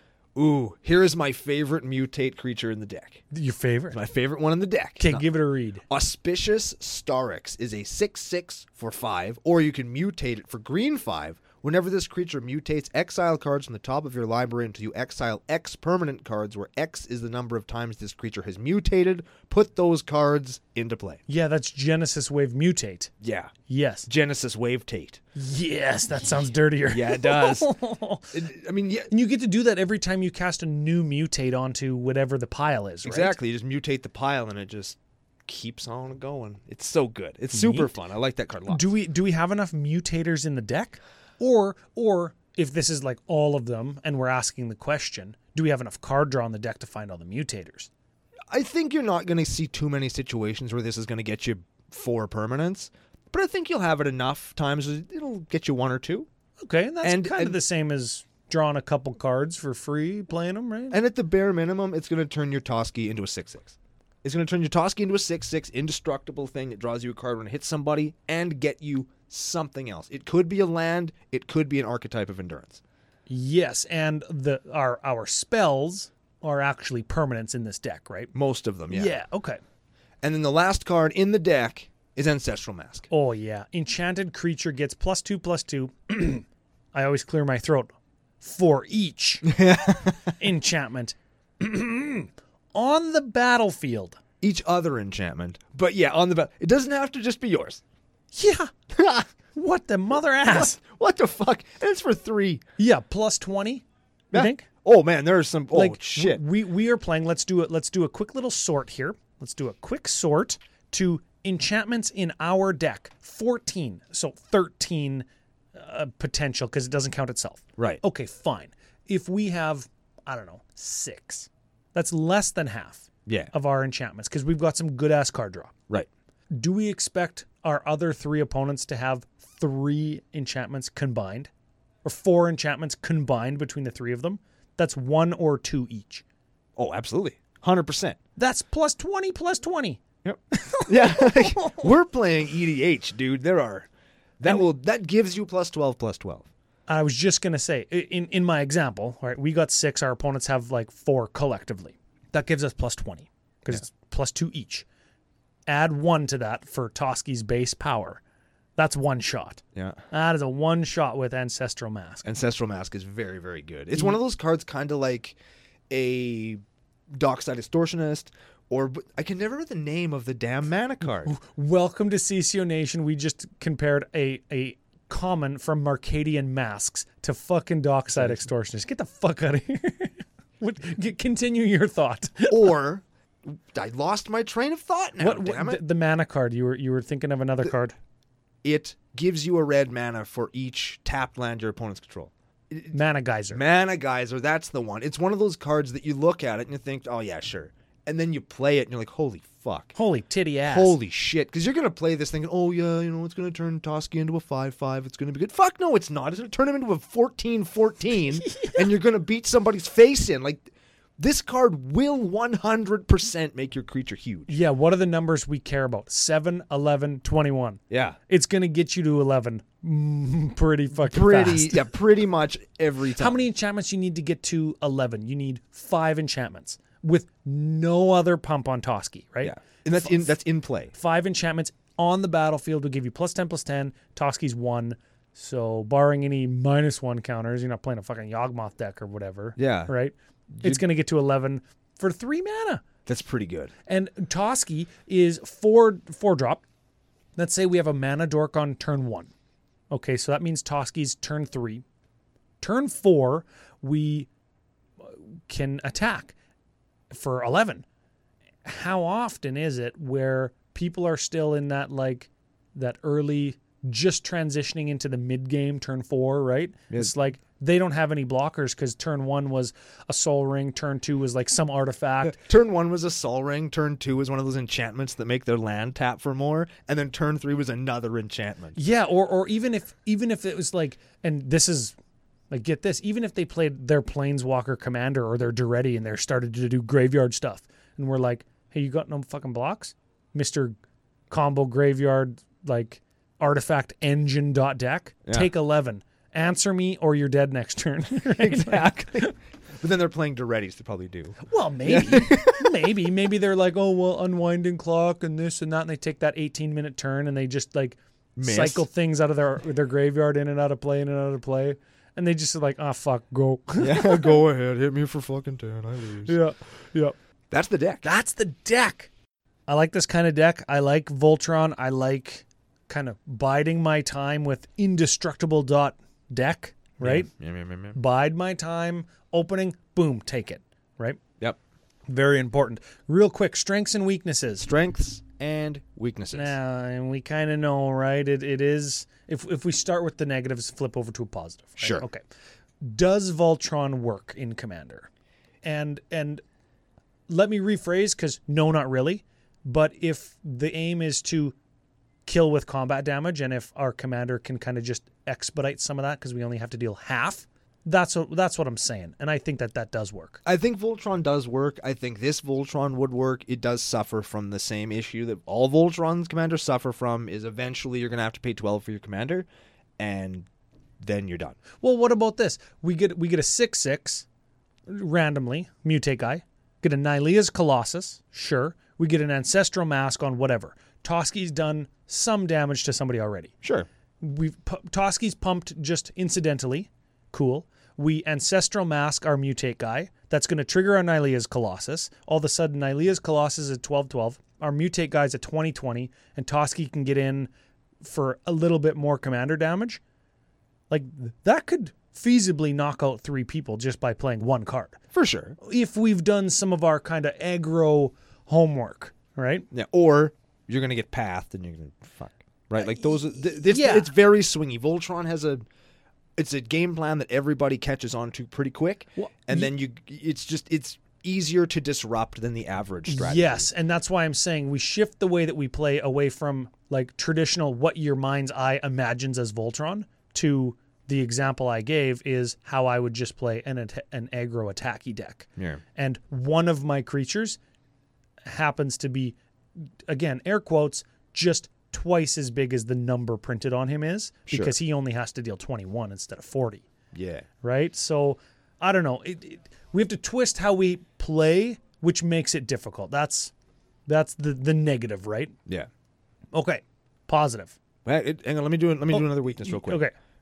Ooh, here is my favorite mutate creature in the deck. Your favorite? My favorite one in the deck. Okay, give it a read. Auspicious Starix is a 6 6 for 5, or you can mutate it for green 5. Whenever this creature mutates, exile cards from the top of your library until you exile X permanent cards, where X is the number of times this creature has mutated. Put those cards into play. Yeah, that's Genesis Wave Mutate. Yeah. Yes. Genesis Wave Tate. Yes, that sounds dirtier. Yeah, it does. I mean, yeah, And you get to do that every time you cast a new mutate onto whatever the pile is, right? exactly. You just mutate the pile and it just keeps on going. It's so good. It's super Neat. fun. I like that card a lot. Do we do we have enough mutators in the deck? Or or if this is like all of them and we're asking the question, do we have enough card draw in the deck to find all the mutators? I think you're not going to see too many situations where this is going to get you four permanents, but I think you'll have it enough times. It'll get you one or two. Okay, and that's And- kind of and- the same as drawing a couple cards for free, playing them, right? And at the bare minimum, it's going to turn your Toski into a 6 6. It's going to turn your Toski into a 6 6 indestructible thing that draws you a card when it hits somebody and get you something else. It could be a land, it could be an archetype of endurance. yes, and the our our spells are actually permanents in this deck, right? Most of them, yeah. yeah okay. And then the last card in the deck is Ancestral Mask. Oh yeah, enchanted creature gets plus two plus two. I always clear my throat for each enchantment on the battlefield. Each other enchantment. But yeah, on the back. It doesn't have to just be yours. Yeah, what the mother ass? What the fuck? And it's for three. Yeah, plus twenty. I Yeah. think? Oh man, there's some. Oh Like shit. We we are playing. Let's do it. Let's do a quick little sort here. Let's do a quick sort to enchantments in our deck. Fourteen, so thirteen uh, potential because it doesn't count itself. Right. Okay, fine. If we have, I don't know, six, that's less than half Yeah. of our enchantments because we've got some good ass card draw. Right. Do we expect our other three opponents to have three enchantments combined or four enchantments combined between the three of them? That's one or two each. Oh, absolutely. Hundred percent. That's plus 20, plus 20. Yep. yeah. like, we're playing EDH, dude. There are. That will. That gives you plus twelve, plus twelve. I was just going to say, i- in, in my example, right, we got six, our opponents have like four collectively. That gives us plus 20 because it's plus two each. Add one to that for Toski's base power. That's one shot. Yeah. That is a one shot with Ancestral Mask. Ancestral Mask is very, very good. It's one of those cards, kind of like a Dockside Distortionist, or I can never remember the name of the damn mana card. Welcome to CCO Nation. We just compared a, a common from Marcadian Masks to fucking Dockside Extortionist. Get the fuck out of here. What, c- continue your thought. or I lost my train of thought now. What, damn what it. the, the mana card? You were you were thinking of another card? it gives you a red mana for each tapped land your opponents control. Mana geyser. Mana Geyser, that's the one. It's one of those cards that you look at it and you think, oh, yeah, sure. And then you play it and you're like, holy fuck. Holy titty ass. Holy shit. Because you're going to play this thinking, oh, yeah, you know, it's going to turn Toski into a 5 5. It's going to be good. Fuck, no, it's not. It's going to turn him into a 14 14 and you're going to beat somebody's face in. Like, this card will 100% make your creature huge. Yeah, what are the numbers we care about? 7, 11, 21. Yeah. It's going to get you to 11 mm, pretty fucking Pretty, fast. yeah, pretty much every time. How many enchantments you need to get to 11? You need 5 enchantments with no other pump on Toski, right? Yeah. And that's in that's in play. 5 enchantments on the battlefield will give you plus 10 plus 10. Toski's 1. So barring any minus 1 counters, you're not playing a fucking Yawgmoth deck or whatever. Yeah. Right? It's going to get to 11 for 3 mana. That's pretty good. And Toski is four four drop. Let's say we have a mana dork on turn one. Okay, so that means Toski's turn three. Turn four, we can attack for eleven. How often is it where people are still in that like that early just transitioning into the mid game turn four, right? It's like they don't have any blockers because turn one was a soul ring, turn two was like some artifact. Turn one was a Sol Ring. Turn two was one of those enchantments that make their land tap for more. And then turn three was another enchantment. Yeah, or or even if even if it was like, and this is like get this, even if they played their planeswalker commander or their Duretti and they started to do graveyard stuff, and we're like, hey, you got no fucking blocks, Mister Combo Graveyard like artifact engine dot deck, take eleven. Answer me or you're dead next turn. exactly. But then they're playing Duretti's. They probably do. Well, maybe, maybe, maybe they're like, oh well, unwinding clock and this and that, and they take that 18 minute turn and they just like Miss. cycle things out of their their graveyard in and out of play, in and out of play, and they just are like, ah, fuck, go, Yeah, go ahead. Hit me for fucking 10. I lose. yeah, yeah. That's the deck. That's the deck. I like this kind of deck. I like Voltron. I like kind of biding my time with indestructible dot deck, right? Bide my time, opening, boom, take it, right? Yep. Very important. Real quick, strengths and weaknesses. Strengths and weaknesses. Now, and we kind of know, right? It, it is. If, if we start with the negatives, flip over to a positive. right? Sure. Okay. Does Voltron work in Commander? And and let me rephrase because no, not really. But if the aim is to kill with combat damage, and if our commander can kind of just expedite some of that because we only have to deal half, that's what that's what I'm saying. And I think that that does work. I think Voltron does work. I think this Voltron would work. It does suffer from the same issue that all Voltron's commanders suffer from is eventually you're going to have to pay 12 for your commander and then you're done. Well, what about this? We get we get a six six, randomly mutate guy. Get a Nylea's Colossus, sure. We get an ancestral mask on whatever. Toski's done some damage to somebody already. Sure. We've pu- Toski's pumped just incidentally, cool. We ancestral mask our mutate guy. That's going to trigger our Nylea's Colossus. All of a sudden, Nylea's Colossus is a twelve twelve. Our mutate guy's a twenty twenty, and Toski can get in for a little bit more commander damage. Like th- that could feasibly knock out three people just by playing one card. For sure. If we've done some of our kind of aggro homework, right? Yeah, or you're going to get pathed and you're going to fuck. Right? Like those are- th- it's, yeah. it's very swingy. Voltron has a it's a game plan that everybody catches on to pretty quick Well, and then you it's just it's easier to disrupt than the average strategy. Yes, and that's why I'm saying we shift the way that we play away from like traditional what your mind's eye imagines as Voltron to the example I gave is how I would just play an at- an aggro attacky deck. Yeah. And one of my creatures happens to be again air quotes just twice as big as the number printed on him is Sure. because he only has to deal 21 instead of 40 Yeah. right? So I don't know. It, it, we have to twist how we play, which makes it difficult. That's that's the the negative, right? Yeah. Okay, positive. Well, it- hang on, let me do it. Let me do another weakness real quick. Oh, Okay,